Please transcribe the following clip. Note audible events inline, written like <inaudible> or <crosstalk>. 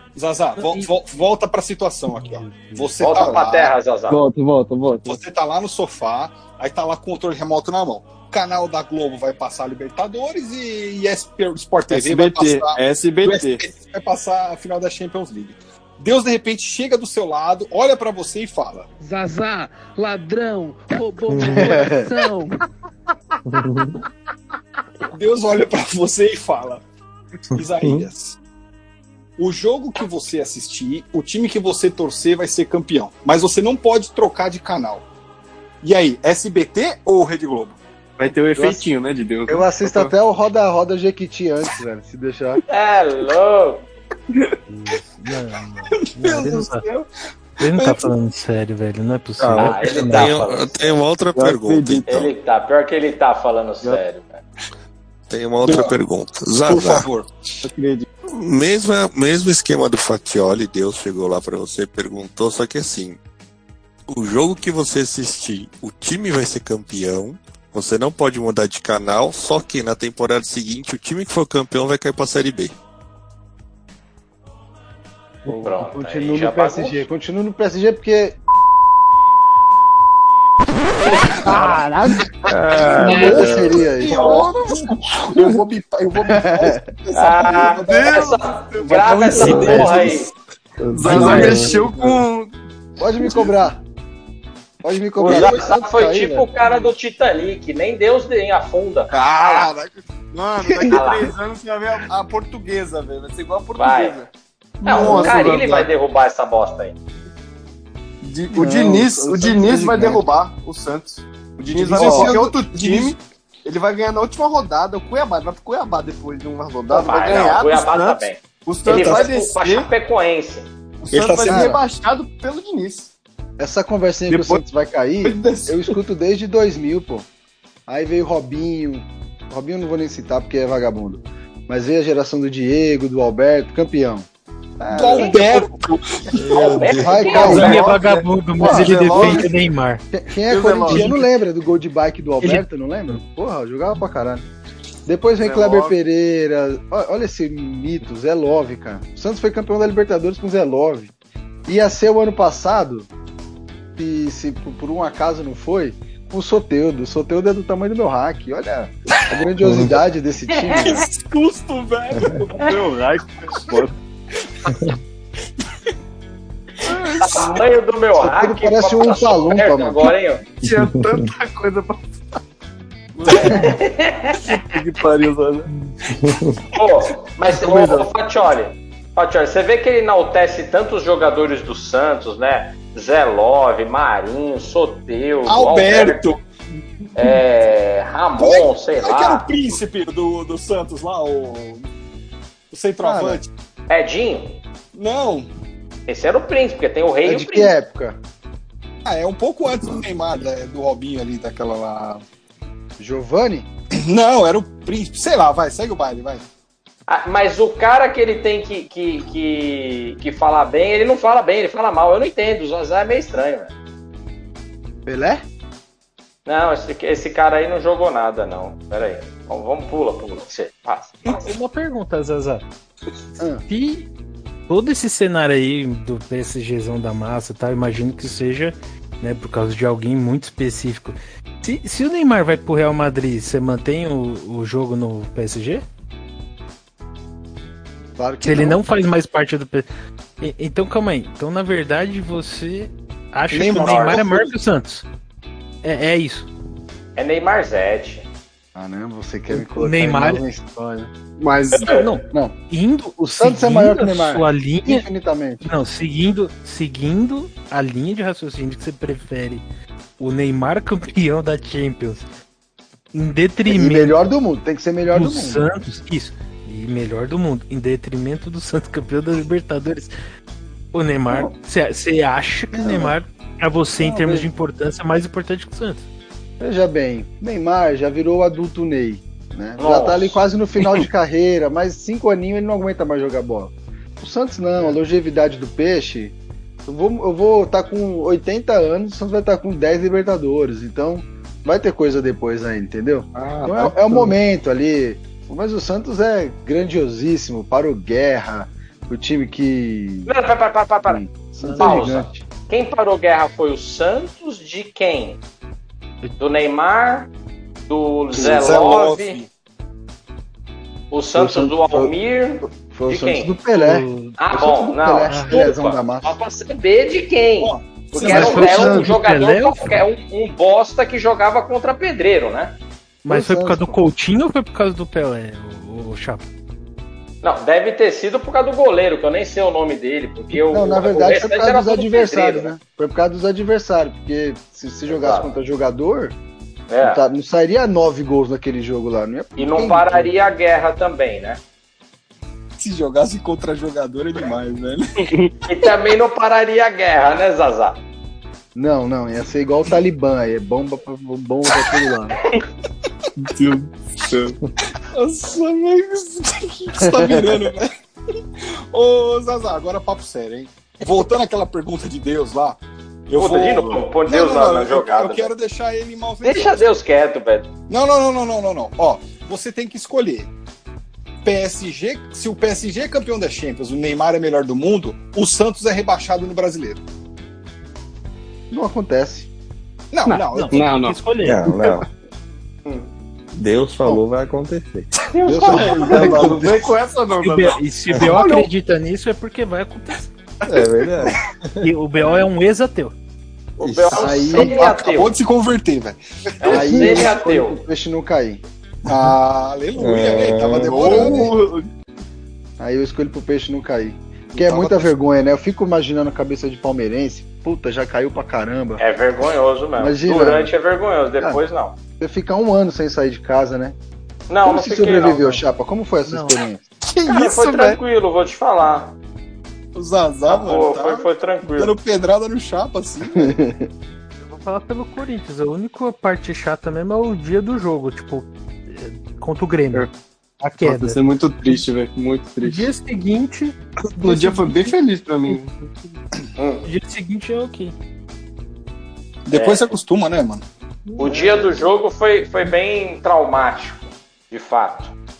Zazá, vol- vol- volta pra situação aqui, ó. Você Volta tá pra lá, terra, Zazá. Volta, volta, volta. Você tá lá no sofá, aí tá lá com o controle remoto na mão. O canal da Globo vai passar Libertadores e ESPN Sport TV vai SBT, passar SBT. vai passar a final da Champions League. Deus de repente chega do seu lado, olha pra você e fala: Zazá, <laughs> ladrão, roubou meu coração. Deus olha pra você e fala: Isaías, o jogo que você assistir, o time que você torcer vai ser campeão. Mas você não pode trocar de canal. E aí, SBT ou Rede Globo? Vai ter o efeitinho, né, de Deus. Eu assisto até o Roda Roda Jequiti antes, velho, se deixar. É louco. Meu Deus do céu. Ele não tá falando sério, velho. Não é possível. Ah, ele tá tenho- falando eu tenho uma outra pergunta, então. Ele tá, pior que ele tá falando sério, velho. Tem uma outra pergunta. Zaza, Por favor. Mesma, mesmo esquema do Facchioli, Deus chegou lá pra você, perguntou, só que assim, o jogo que você assistir, o time vai ser campeão, você não pode mudar de canal, só que na temporada seguinte, o time que for campeão vai cair pra Série B. Pronto. Continua aí já no PSG, continua no PSG porque. Caralho. Boa seria isso. Eu vou bipar, eu vou bipar Ah, essa, grava essa porra aí. Zaza mexeu com. Pode me cobrar. Pode me O cobrar. Zaza foi tá Aí, tipo velho. o cara do Titanic, nem Deus nem afunda. Cara, mano, daqui Ah a lá. três anos você vai ver a, a portuguesa, velho. Vai ser igual a Vai. portuguesa. Não, É, o Nossa, Carilli Zaza. vai derrubar essa bosta aí. Di- o Diniz, o Diniz vai derrubar o Santos. O né? Diniz é vai Ó, derrubar qualquer o outro time. Ele vai ganhar na última rodada, o Cuiabá, ele vai pro Cuiabá depois de uma rodada, vai, Vai, ganhar não, o do Cuiabá tá Santos. bem. O Ele tá Santos vai vai pro descer, Chapecoense. o Ele Santos tá vai sendo- ser rebaixado pelo Diniz. Essa conversinha que o Depois- Santos vai cair, eu escuto desde 2000, pô. Aí veio Robinho. Robinho eu não vou nem citar porque é vagabundo. Mas veio a geração do Diego, do Alberto, campeão. do Alberto. Alberto Vai, Guimarães. calma. Ele é Veloz, vagabundo, mas né? ele Veloz. defende Neymar. Quem- Quem é E o Veloso? corintiano lembra do gol de bike do Alberto, não lembra? Porra, eu jogava pra caralho. Depois vem Veloso. Kleber Pereira. Ó- Olha esse mito, Zé Love, cara. O Santos foi campeão da Libertadores com o Zé Love. Ia ser o ano passado, e se por por um acaso não foi, com o Soteudo. O Soteudo é do tamanho do meu hack. Olha a grandiosidade desse time. Susto, velho. Tamanho do meu Só que hack. ele parece um papo tá Umpa-Lumpa, certo mano. Agora, hein, ó. Tinha tanta coisa pra falar. Puta que pariu, mano. Pô, Tá mas ô, ô, Fatioli, Fatioli, você vê que ele enaltece tantos jogadores do Santos, né? Zé Love, Marinho, Soteu, Alberto. é, Ramon, sei Como é que era lá. o príncipe do, do Santos lá, o, o centroavante? Edinho. Não. Esse era o príncipe, porque tem o rei É e de o que príncipe. época? Ah, é um pouco antes do Neymar, da- do Robinho ali, daquela lá. Giovanni? Não, era o príncipe. Sei lá, vai, segue o baile, vai. Ah, Mas o cara que ele tem que, que, que, que falar bem, ele não fala bem, ele fala mal. Eu não entendo, o Zazá é meio estranho, velho. Pelé? Não, esse, esse cara aí não jogou nada, não. Pera aí. Vamos, vamos pula, pula. Você, passa, passa. Uma pergunta, Zaza. Ah. Se todo esse cenário aí do PSGzão da massa, tá? eu Imagino que seja, né, por causa de alguém muito específico. Se, se o Neymar vai pro Real Madrid, você mantém o, o jogo no PSG? Claro que Se ele não faz mais parte do PSG. Então calma aí. Então, na verdade, você acha Neymar. que o Neymar é maior que o Santos. É, é isso. É Neymar Zete. Caramba, você quer me O colocar Neymar. em uma história. Mas Não, Não. Indo, O Santos é maior que o seguindo a Neymar. Sua linha, Infinitamente. Não, seguindo, seguindo a linha de raciocínio que você prefere o Neymar campeão da Champions em E detrimento melhor do mundo, tem que ser melhor do do mundo. Santos, isso, e melhor do mundo, em detrimento do Santos <laughs> campeão da Libertadores. O Neymar, você acha que o Neymar é você em Não, termos mas- de importância é mais importante que o Santos? Veja bem, Neymar já virou o adulto Ney, né? Já Nossa. tá ali quase no <laughs> final de carreira, mas cinco aninhos ele não aguenta mais jogar bola. O Santos não, a longevidade do peixe. Eu vou estar eu vou tá com 80 anos, o Santos vai estar com 10 Libertadores, então vai ter coisa depois aí, entendeu? Então é- é, o momento ali. Mas o Santos é grandiosíssimo, para o Guerra, o time que. Não, para, para, para, para, para. O Santos é Pausa. gigante. Quem parou guerra foi o Santos de quem? Do Neymar, do Zé, Zé Love, o Santos Santos do foi- Almir. Foi o De Santos quem? do Pelé. O- Ah, o bom, Santos do não, Pelé, Pelezão é da desculpa. massa. Só pra saber de quem. Ó, Porque mas era um, foi o era um Santos do jogador Pelé ou qualquer, um, um bosta que jogava contra pedreiro, né? Mas foi por causa do Coutinho ou foi por causa do Pelé, o, o Chapa? Não, deve ter sido por causa do goleiro, que eu nem sei o nome dele, porque o. Não, na o verdade restante foi por causa era dos tudo adversários, pedreiro, né? Foi por causa dos adversários, porque se, se jogasse Exato. contra jogador, É. não, tá- não sairia nove gols naquele jogo lá, não ia E não pararia a guerra também, né? Se jogasse contra jogador é demais, velho. E também não pararia a guerra, né, Zazá? Não, não, ia ser igual o Talibã, aí é bomba pra, bomba pra todo lado. Meu Deus do céu. Nossa, mas o que que você tá virando, velho? Ô, Zaza, agora é papo sério, hein? Voltando àquela pergunta de Deus lá. Eu Puta, vou... de novo, pôr Deus Não, na- não, não, na eu- jogada, né? Eu quero deixar ele mal Deixa Deus quieto, velho. Não, não, não, não, não, não, não. Ó, você tem que escolher. PSG, se o PSG é campeão da Champions, o Neymar é melhor do mundo, o Santos é rebaixado no brasileiro. Não acontece. Não, não, eu- não, não. Escolher. É, Não, não. Hum. Deus falou, vai acontecer. Deus falou, vai <laughs> Não vem com essa, não, E o Zazá. B- E se o B.O. acredita nisso, é porque vai acontecer. É verdade. E o B.O. é um ex-ateu. O Isso Bel é um aí, semi-ateu. Acabou de se converter, velho. É um Aí ele escolhe semi-ateu. pro peixe não cair. Ah, aleluia, É. velho. Tava demorando. hein? Ou- Aí eu escolho pro peixe não cair. Que é Tava muita pensando. vergonha, né? Eu fico imaginando a cabeça de palmeirense. Puta, já caiu pra caramba. É vergonhoso mesmo. Imagina. né? Durante é vergonhoso, depois não. Você fica um ano sem sair de casa, né? É. Não, Como não você fiquei, sobreviveu, não. Chapa? Como foi essa Não. experiência? Que Cara, isso, né? foi velho? tranquilo, vou te falar. O Zazá, mano, Pô, tá foi, foi tranquilo. dando pedrada no chapa, assim. Eu vou falar pelo Corinthians. A única parte chata mesmo é o dia do jogo, tipo, é, contra o Grêmio. A Nossa, queda. isso é muito triste, velho. Muito No triste. dia <laughs> seguinte. No dia foi bem feliz pra mim. No dia seguinte é o quê? É. Depois você acostuma, né, mano? O dia do jogo foi, foi bem traumático, de fato.